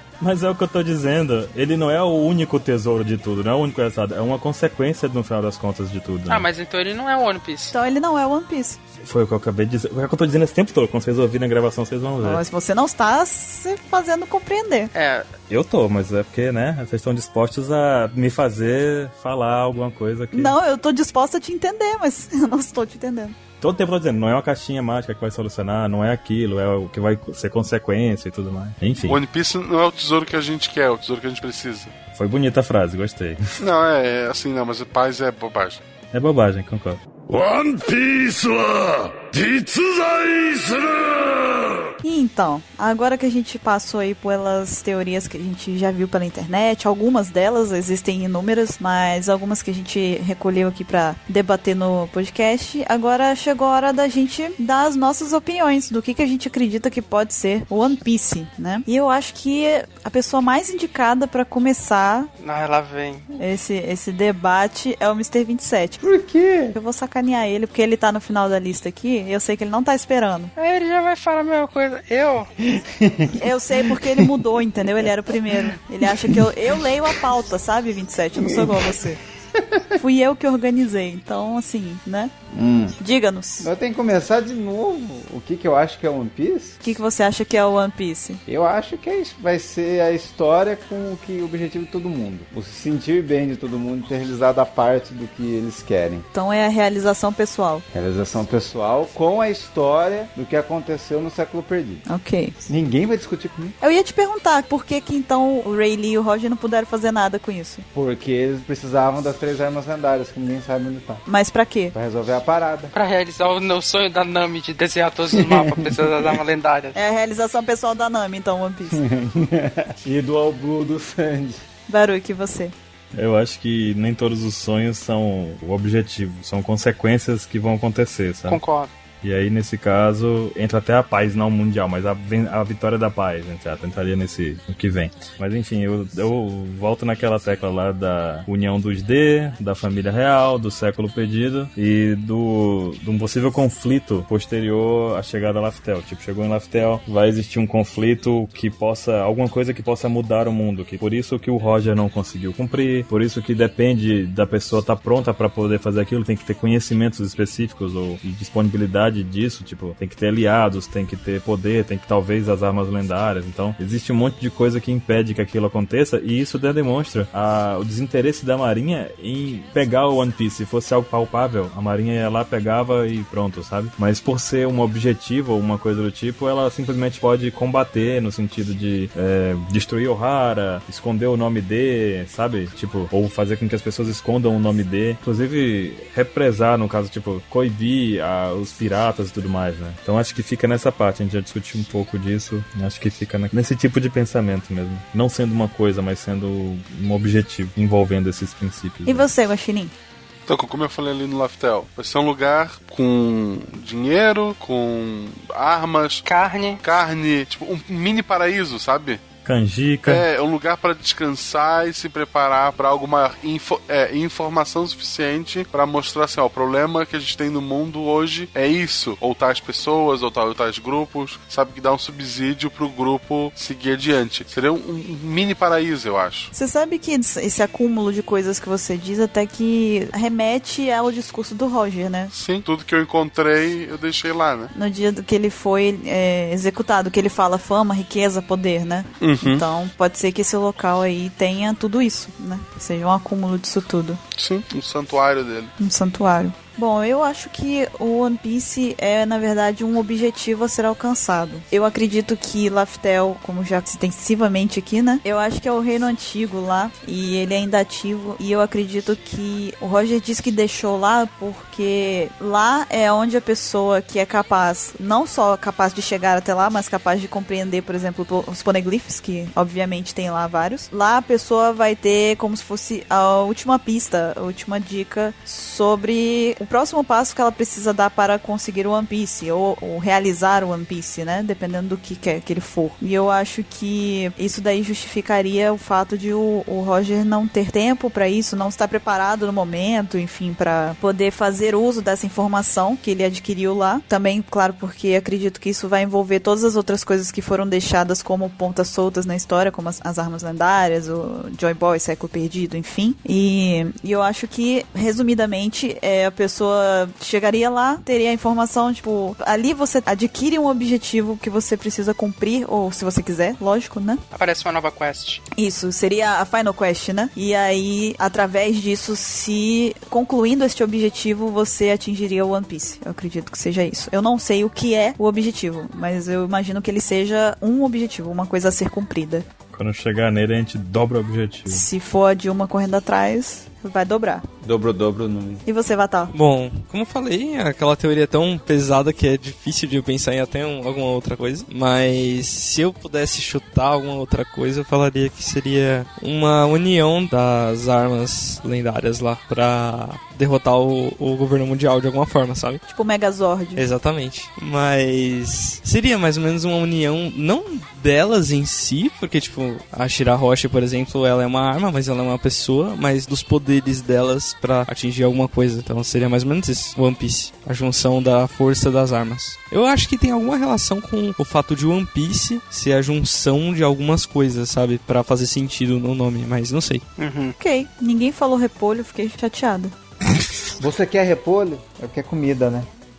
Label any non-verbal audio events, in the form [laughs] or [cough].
Mas é o que eu tô dizendo, ele não é o único tesouro de tudo, não é o único resultado, é uma consequência no final das contas de tudo. né? ah, mas então ele não é One Piece. Então ele não é One Piece. Foi o que eu acabei de dizer. O que eu tô dizendo esse tempo todo, quando vocês ouvirem a gravação, vocês vão ver. Mas você não está se fazendo compreender. É, Eu tô, mas é porque, né, vocês estão dispostos a me fazer falar alguma coisa que. Não, eu tô disposta a te entender, mas [laughs] eu não estou te entendendo. Todo tempo eu tô dizendo, não é uma caixinha mágica que vai solucionar, não é aquilo, é o que vai ser consequência e tudo mais. Enfim, One Piece não é o tesouro que a gente quer, é o tesouro que a gente precisa. foi bonita a frase, gostei. [laughs] Não, é, é assim, não, mas paz é bobagem. É bobagem, concordo. ワンピースは実在する E Então, agora que a gente passou aí pelas teorias que a gente já viu pela internet, algumas delas existem inúmeras, mas algumas que a gente recolheu aqui pra debater no podcast, agora chegou a hora da gente dar as nossas opiniões do que, que a gente acredita que pode ser One Piece, né? E eu acho que a pessoa mais indicada pra começar ah, lá vem. esse, esse debate é o Mr. 27. Por quê? Eu vou sacanear ele, porque ele tá no final da lista aqui. aqui. Eu sei que ele não tá esperando. Aí ele já vai falar a mesma coisa. Eu? Eu sei porque ele mudou, entendeu? Ele era o primeiro. Ele acha que eu, eu leio a pauta, sabe, 27? Eu não sou igual a você. Fui eu que organizei, então assim, né? Hum. Diga-nos. Eu tenho que começar de novo. O que, que eu acho que é One Piece? O que, que você acha que é o One Piece? Eu acho que é isso. vai ser a história com o que o objetivo de todo mundo. O se sentir bem de todo mundo e ter realizado a parte do que eles querem. Então é a realização pessoal. Realização pessoal com a história do que aconteceu no século perdido. Ok. Ninguém vai discutir comigo. Eu ia te perguntar por que, que então o Ray Lee e o Roger não puderam fazer nada com isso. Porque eles precisavam das três armas lendárias, que ninguém sabe onde tá. Mas pra quê? Pra resolver a parada. [laughs] Pra realizar o meu sonho da Nami de desenhar todos os mapas, precisa dar uma lendária. É a realização pessoal da Nami, então, One Piece. e do All Blue do Sandy. Baruque, você. Eu acho que nem todos os sonhos são o objetivo, são consequências que vão acontecer, sabe? Concordo. E aí, nesse caso, entra até a paz, não o mundial, mas a, ven- a vitória da paz, gente, ah, entraria nesse no que vem. Mas enfim, eu, eu volto naquela tecla lá da união dos D, da família real, do século perdido e do, de um possível conflito posterior à chegada a Laftel. Tipo, chegou em Laftel, vai existir um conflito que possa, alguma coisa que possa mudar o mundo, que por isso que o Roger não conseguiu cumprir, por isso que depende da pessoa estar pronta para poder fazer aquilo, tem que ter conhecimentos específicos ou e disponibilidade disso, tipo, tem que ter aliados, tem que ter poder, tem que talvez as armas lendárias. Então, existe um monte de coisa que impede que aquilo aconteça e isso até demonstra a- o desinteresse da Marinha em pegar o One Piece. Se fosse algo palpável, a Marinha ia lá, pegava e pronto, sabe? Mas por ser um objetivo ou uma coisa do tipo, ela simplesmente pode combater no sentido de é, destruir Ohara, esconder o nome D, sabe? Tipo, ou fazer com que as pessoas escondam o nome D. Inclusive, represar, no caso, tipo, coibir a- os piratas e tudo mais, né? Então acho que fica nessa parte, a gente já discutiu um pouco disso. Acho que fica na- nesse tipo de pensamento mesmo. Não sendo uma coisa, mas sendo um objetivo envolvendo esses princípios. E você, Guaxinim? Então, como eu falei ali no Laftel, vai ser um lugar com dinheiro, com armas, carne, carne, tipo um mini paraíso, sabe? Canjica. É, é um lugar para descansar e se preparar para algo maior. Info- é, informação suficiente para mostrar assim, ó, o problema que a gente tem no mundo hoje é isso. Ou tais pessoas, ou, tal, ou tais grupos, sabe? Que dá um subsídio pro grupo seguir adiante. Seria um, um mini paraíso, eu acho. Você sabe que des- esse acúmulo de coisas que você diz até que remete ao discurso do Roger, né? Sim, tudo que eu encontrei eu deixei lá, né? No dia do que ele foi é, executado, que ele fala fama, riqueza, poder, né? Uhum. Então pode ser que esse local aí tenha tudo isso, né? Seja um acúmulo disso tudo. Sim, um santuário dele. Um santuário. Bom, eu acho que o One Piece é, na verdade, um objetivo a ser alcançado. Eu acredito que Laftel, como já extensivamente aqui, né? Eu acho que é o reino antigo lá e ele é ainda ativo. E eu acredito que o Roger disse que deixou lá porque lá é onde a pessoa que é capaz, não só capaz de chegar até lá, mas capaz de compreender, por exemplo, po- os poneglyphs, que obviamente tem lá vários. Lá a pessoa vai ter como se fosse a última pista, a última dica sobre o próximo passo que ela precisa dar para conseguir o One Piece, ou, ou realizar o One Piece, né? Dependendo do que quer que ele for. E eu acho que isso daí justificaria o fato de o, o Roger não ter tempo para isso, não estar preparado no momento, enfim, para poder fazer uso dessa informação que ele adquiriu lá. Também, claro, porque acredito que isso vai envolver todas as outras coisas que foram deixadas como pontas soltas na história, como as, as armas lendárias, o Joy Boy, Século Perdido, enfim. E, e eu acho que, resumidamente, é, a pessoa chegaria lá, teria a informação, tipo, ali você adquire um objetivo que você precisa cumprir, ou se você quiser, lógico, né? Aparece uma nova quest. Isso, seria a Final Quest, né? E aí, através disso, se concluindo este objetivo, você atingiria o One Piece. Eu acredito que seja isso. Eu não sei o que é o objetivo, mas eu imagino que ele seja um objetivo, uma coisa a ser cumprida. Quando chegar nele, a gente dobra o objetivo. Se for a Dilma correndo atrás, vai dobrar. Dobro, dobro o número. E você, Vatal? Bom, como eu falei, aquela teoria é tão pesada que é difícil de eu pensar em até um- alguma outra coisa. Mas se eu pudesse chutar alguma outra coisa, eu falaria que seria uma união das armas lendárias lá pra derrotar o, o governo mundial de alguma forma, sabe? Tipo o Megazord. Exatamente. Mas seria mais ou menos uma união, não delas em si, porque, tipo, a Shira Roche, por exemplo, ela é uma arma, mas ela é uma pessoa, mas dos poderes poderes delas pra atingir alguma coisa. Então seria mais ou menos isso, One Piece. A junção da força das armas. Eu acho que tem alguma relação com o fato de One Piece ser a junção de algumas coisas, sabe? Pra fazer sentido no nome, mas não sei. Ok, ninguém falou repolho, fiquei chateada. Você quer repolho? Eu quero comida, né?